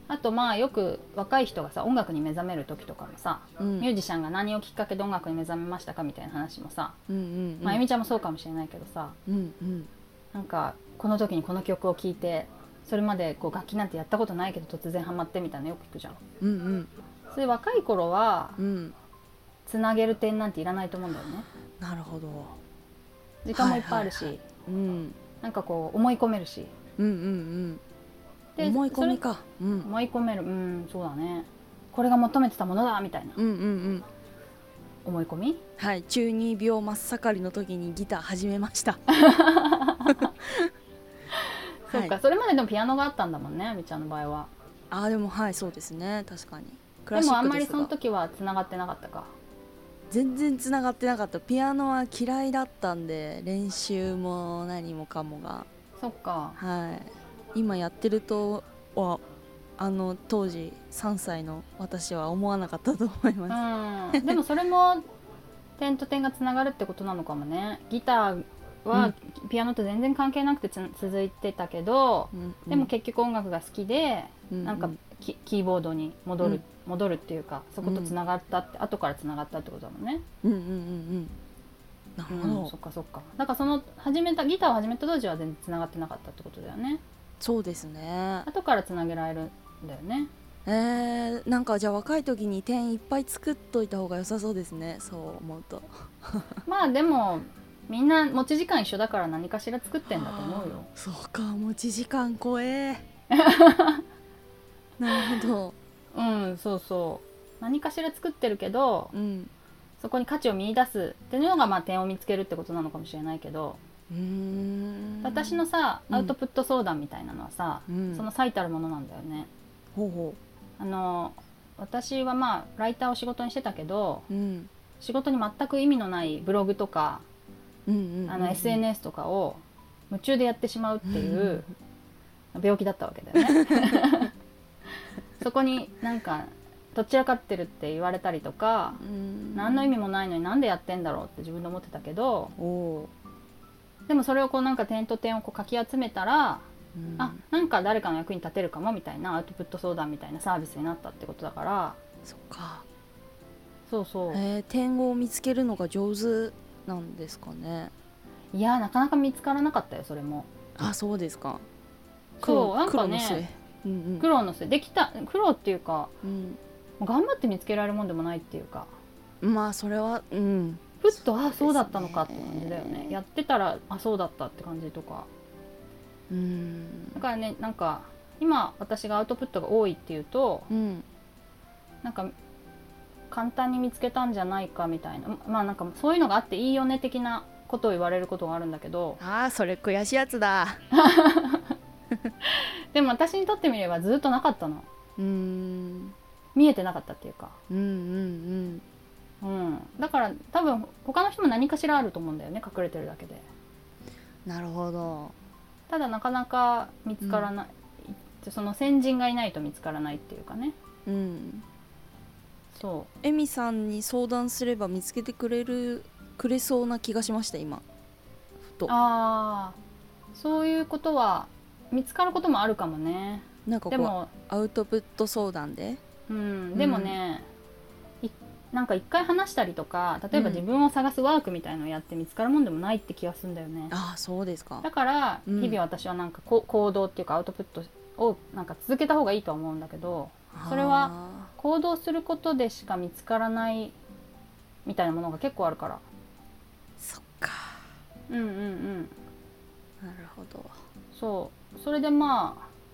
あとまあよく若い人がさ音楽に目覚める時とかもさうんうんミュージシャンが何をきっかけで音楽に目覚めましたかみたいな話もさ、うんうんうんまあ、あゆみちゃんもそうかもしれないけどさうんうんなんかこの時にこの曲を聴いてそれまでこう楽器なんてやったことないけど突然ハマってみたいなのよく聞くじゃんうんうんそれ若い頃はうんつなげる点なんていらないと思うんだよねなるほど時間もいっぱいあるし、うんなんかこう思い込めるしうんうんうんで思い込みかうんそれ思い込めるうんそうだねこれが求めてたものだみたいなうんうんうん思い込みはい中二病真っ盛りの時にギター始めました そうか、はい、それまででもピアノがあったんだもんねあみちゃんの場合はあーでもはいそうですね確かにクでラシもあッんクまでりすそのが時はつながってなかったか全然つながってなかったピアノは嫌いだったんで練習も何もかもがそっかはい今やってるとはあの当時3歳の私は思わなかったと思いますうんでもそれも点と点がつながるってことなのかもねギターうはんピアノと全然関係なくてつ続いてたけど、うんでも結局音楽が好きで、うんなんうかキキーボードに戻る、うん戻るっていうかそことつながったって、後からつながったってことだもんねうんうんうんなるうほど、ん、そっかそっかだからその始めたギターを始めた当時は全然つながってなかったってことだよねそうですね後からつなげられるんだよねえー、なんかじゃあ若い時に点いっぱい作っといた方が良さそうですねそう思うとまあでもみんな持ち時間一緒だから何かしら作ってんだと思うよそうか持ち時間超 えなるほうどんそうそう何かしら作ってるけどうんそこに価値を見出すっていうのがまあ点を見つけるってことなのかもしれないけど、うーん私のさうんアウトプット相談みたいなのはさ、うんその最たるものなんだよねほうほあの私はまあライターを仕事にしてたけどう、うん、仕事に全く意味のないブログとかうんうんうんあの SNS とかを夢中でやってしまうっていう病気だったわけだよね。 そこになんかどちらかってるって言われたりとかうん何の意味もないのになんでやってんだろうって自分で思ってたけどおおでもそれをこうなんか点と点をこうかき集めたらー、うんあなんか誰かの役に立てるかもみたいなアウトプット相談みたいなサービスになったってことだからそっかそうそうえー、点を見つけるのが上手なんですかねいやなかなか見つからなかったよそれも。あそうですかそうなんか黒の末ねうんうん苦労のせいできた苦労っていうかうん頑張って見つけられるもんでもないっていうかまあそれはうんふっとあそうそですねうだったのかって感じだよねやってたらあそうだったって感じとかうんだからねなんか今私がアウトプットが多いっていうとうんなんか簡単に見つけたんじゃないかみたいなまあなんかそういうのがあっていいよね的なことを言われることがあるんだけどあーそれ悔しいやつだでも私にとってみればずっとなかったのうーん見えてなかったっていうか、うんうんうん、だから多分他の人も何かしらあると思うんだよね隠れてるだけでうんなるほどただなかなか見つからない、その先人がいないと見つからないっていうかねうんそうエミさんに相談すれば見つけてくれるくれそうな気がしました今ふとああそういうことは見つかることもあるかもねなんかでこもうアウトプット相談でうんでもね、いなんか一回話したりとか例えば自分を探すワークみたいのをやって見つかるもんでもないって気がするんだよね、ああそうですかだからうん日々私はなんかこう行動っていうかアウトプットをなんか続けた方がいいとは思うんだけどそれはは行動することでしか見つからないみたいなものが結構あるからそっかうんうんうんなるほどそうそれでま